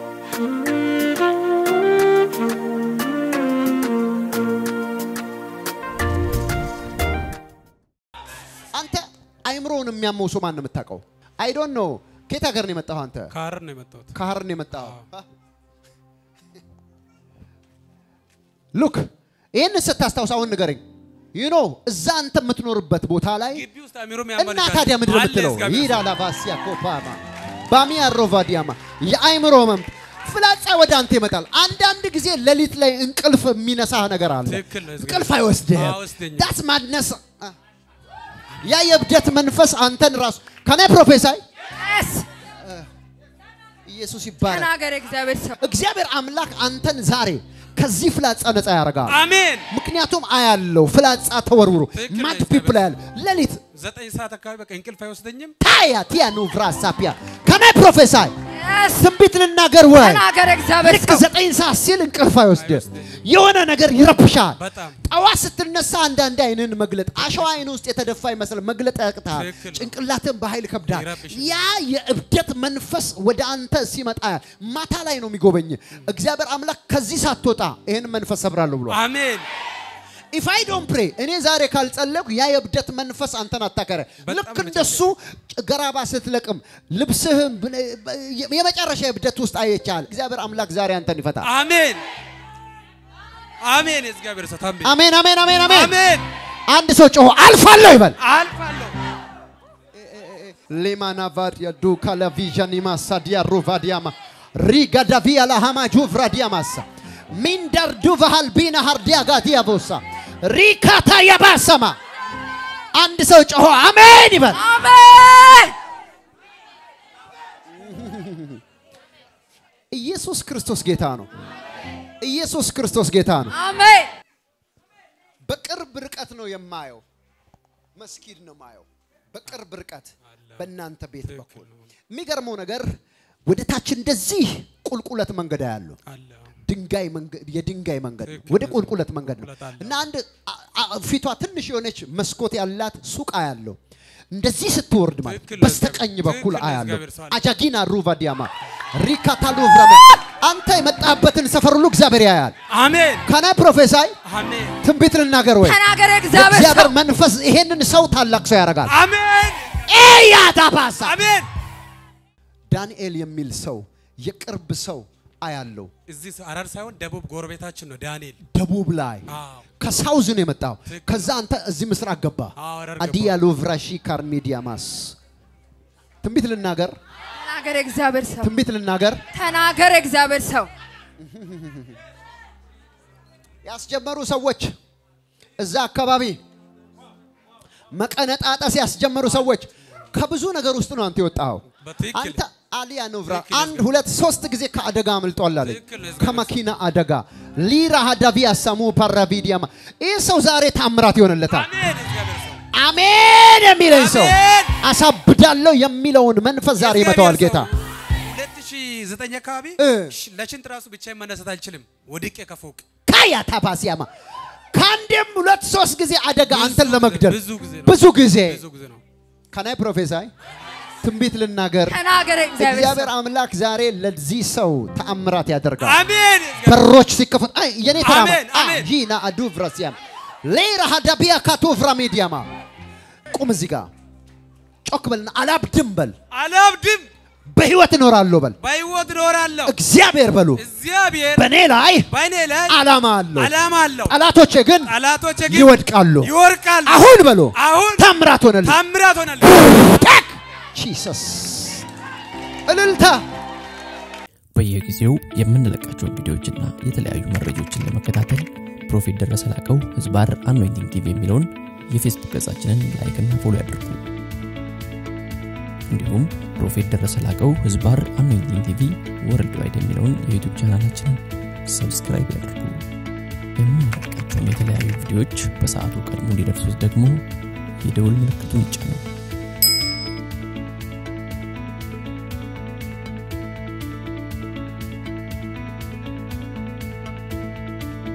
አንተ አይምሮውን የሚያመው ሰው ማን ነው የምታውቀው? አይ ዶንት ኖ ከየት ሀገር ነው የመጣኸው አንተ? ከሀረር ነው የመጣሁት። ከሀረር ነው የመጣኸው? ሉክ ይህን ስታስታውስ አሁን ንገረኝ። ዩ ኖ እዛ አንተ የምትኖርበት ቦታ ላይ እና ታዲያ ነው የምትለው? ይዳ ላቫሲያ ኮፓማ ባሚያ ሮቫዲያማ የአይምሮ ህመም ፍላጻ ወደ አንተ ይመጣል። አንዳንድ ጊዜ ሌሊት ላይ እንቅልፍ የሚነሳህ ነገር አለ። እንቅልፍ አይወስድህም። ዳስ ማድነስ ያ የእብደት መንፈስ አንተን ራሱ ከናይ ፕሮፌሳይ Yes! ኢየሱስ ይባላል። እግዚአብሔር አምላክ አንተን ዛሬ ከዚህ ፍላጻ ነፃ ያደርጋል። አሜን። ምክንያቱም አያለው ፍላጻ ተወርውሮ ነው። ፒፕል ያለ ሌሊት ዘጠኝ ሰዓት አካባቢ በቃ እንቅልፍ አይወስደኝም። ታያ ቲያኑ ፍራሳፒያ ከናይ ፕሮፌሳይ Yes! ትንቢት ልናገር ወይ ልክ ዘጠኝ ሰዓት ሲል እንቅልፍ አይወስድህ። የሆነ ነገር ይረብሻል። በጣም ጠዋት ስትነሳ አንዳንድ አይንን መግለጥ አሸዋ አይን ውስጥ የተደፋ ይመስል መግለጥ ያቅታል። ጭንቅላትን በኃይል ከብዳል። ያ የእብደት መንፈስ ወደ አንተ ሲመጣ ማታ ላይ ነው የሚጎበኝ። እግዚአብሔር አምላክ ከዚህ ሳትወጣ ይህን መንፈስ ሰብራለሁ ብሏል። አሜን። ኢፍ አይ ዶንት ፕሬ እኔ ዛሬ ካልጸለኩ ያ የእብደት መንፈስ አንተን አታከረ። ልክ እንደሱ ገራባ ስትለቅም ልብስህም የመጨረሻ የእብደት ውስጥ አየቻል። እግዚአብሔር አምላክ ዛሬ አንተን ይፈታል። አሜን። አሜን። የእግዚአብሔር ሰው አሜን፣ አሜን፣ አሜን፣ አሜን። አንድ ሰው ጮሆ አልፋለሁ ይበል። አልፋለሁ። ሌማና ቫዲያ ዱካ ለቪዣኒማ ሳዲያ ሩቫዲያማ ሪጋዳቪያ ላሃማ ጁቭራዲያማሳ ሚንዳር ዱቫሃል ቢና ሃርዲያ ጋዲያ ቦሳ ሪካታ የባሰማ አንድ ሰው ጮሆ አሜን ይበል። አሜን ኢየሱስ ክርስቶስ ጌታ ነው። ኢየሱስ ክርስቶስ ጌታ ነው። አሜን በቅርብ ርቀት ነው የማየው። መስጊድ ነው ማየው። በቅርብ ርቀት በእናንተ ቤት በኩል የሚገርመው ነገር ወደ ታች እንደዚህ ቁልቁለት መንገድ ያለው አለ። ድንጋይ መንገድ የድንጋይ መንገድ ነው። ወደ ነው። ቁልቁለት መንገድ ነው እና አንድ ፊቷ ትንሽ የሆነች መስኮት ያላት ሱቅ አያለው። እንደዚህ ስትወርድ ማለት በስተቀኝ በኩል አለ። አጃጊና ሩቫ ዲያማ ሪካታሉ አንተ የመጣበትን ሰፈር ሁሉ እግዚአብሔር ያያል። አሜን። ከና ፕሮፌሳይ አሜን። ትንቢት ልናገር ወይ ተናገር እግዚአብሔር መንፈስ ይሄንን ሰው ታላቅ ሰው ያደርጋል። አሜን። ኤያ ዳባሳ አሜን። ዳንኤል የሚል ሰው የቅርብ ሰው አያለው። እዚህ ሀረር ሳይሆን ደቡብ ጎረቤታችን ነው ዳንኤል። ደቡብ ላይ ከሳውዝ ነው የመጣው። ከዛ አንተ እዚህ ምስራቅ ገባ። አዲያ ሎቭራሺ ካርሜዲያማስ ትንቢት ልናገር፣ ተናገር እግዚአብሔር ሰው ትንቢት ልናገር። ተናገር እግዚአብሔር ሰው ያስጀመሩ ሰዎች እዛ አካባቢ መቀነጣጠስ ያስጀመሩ ሰዎች ከብዙ ነገር ውስጥ ነው አንተ የወጣኸው። አንተ አሊያ ትክክል አንድ ሁለት ሶስት ጊዜ ከአደጋ አምልጧል አለኝ። ከመኪና አደጋ። ሊራ ሀዳቪያ ሰሙ ፓራቪዲያማ ይህ ሰው ዛሬ ታምራት ይሆንለታል። አሜን። የሚለኝ ሰው አሳብዳለሁ የሚለውን መንፈስ ዛሬ ይመታዋል ጌታ። 2009 አካባቢ ለሽንት ራሱ ብቻዬን መነሳት አልችልም። ወድቄ ከፎቅ። ካያ ታፓሲያማ ከአንዴም ሁለት ሶስት ጊዜ አደጋ አንተን ለመግደል። ብዙ ጊዜ። ከናይ ፕሮፌሳይ ትንቢት ልናገር እግዚአብሔር አምላክ ዛሬ ለዚህ ሰው ተአምራት ያደርጋል። አሜን። በሮች ሲከፈት አይ የኔ ተራማ ጂና አዱ ፍራሲያም ሌራ ሀዳቢያ ካቶ ፍራሜዲያማ ቁም እዚህ ጋር ጮክ በልና አላብድም በል አላብድም። በህይወት እኖራለሁ በል በሕይወት እኖራለሁ። እግዚአብሔር በሉ እግዚአብሔር በእኔ ላይ በእኔ ላይ ዓላማ አለው። ዓላማ አለው። ጠላቶቼ ግን ጠላቶቼ ግን ይወድቃሉ። ይወርቃሉ። አሁን በሉ አሁን ታምራት ሆነልኝ። ታምራት ሆነልኝ። ጂሰስ እልልታ በየጊዜው የምንለቃቸውን ቪዲዮዎችና የተለያዩ መረጃዎችን ለመከታተል ፕሮፌት ደረሰ ላቀው ህዝባር አኖይንቲንግ ቲቪ የሚለውን የፌስቡክ ገጻችንን ላይክና ፎሎ ያድርጉ። እንዲሁም ፕሮፌት ደረሰ ላቀው ህዝባር አኖይንቲንግ ቲቪ ወርልድ ዋይድ የሚለውን የዩቱብ ቻናላችንን ሰብስክራይብ ያድርጉ። የምንለቃቸው የምንለቃቸውን የተለያዩ ቪዲዮዎች በሰዓቱ ቀድሞ እንዲደርሱት ደግሞ የደውል ምልክቱን ይጫኑ።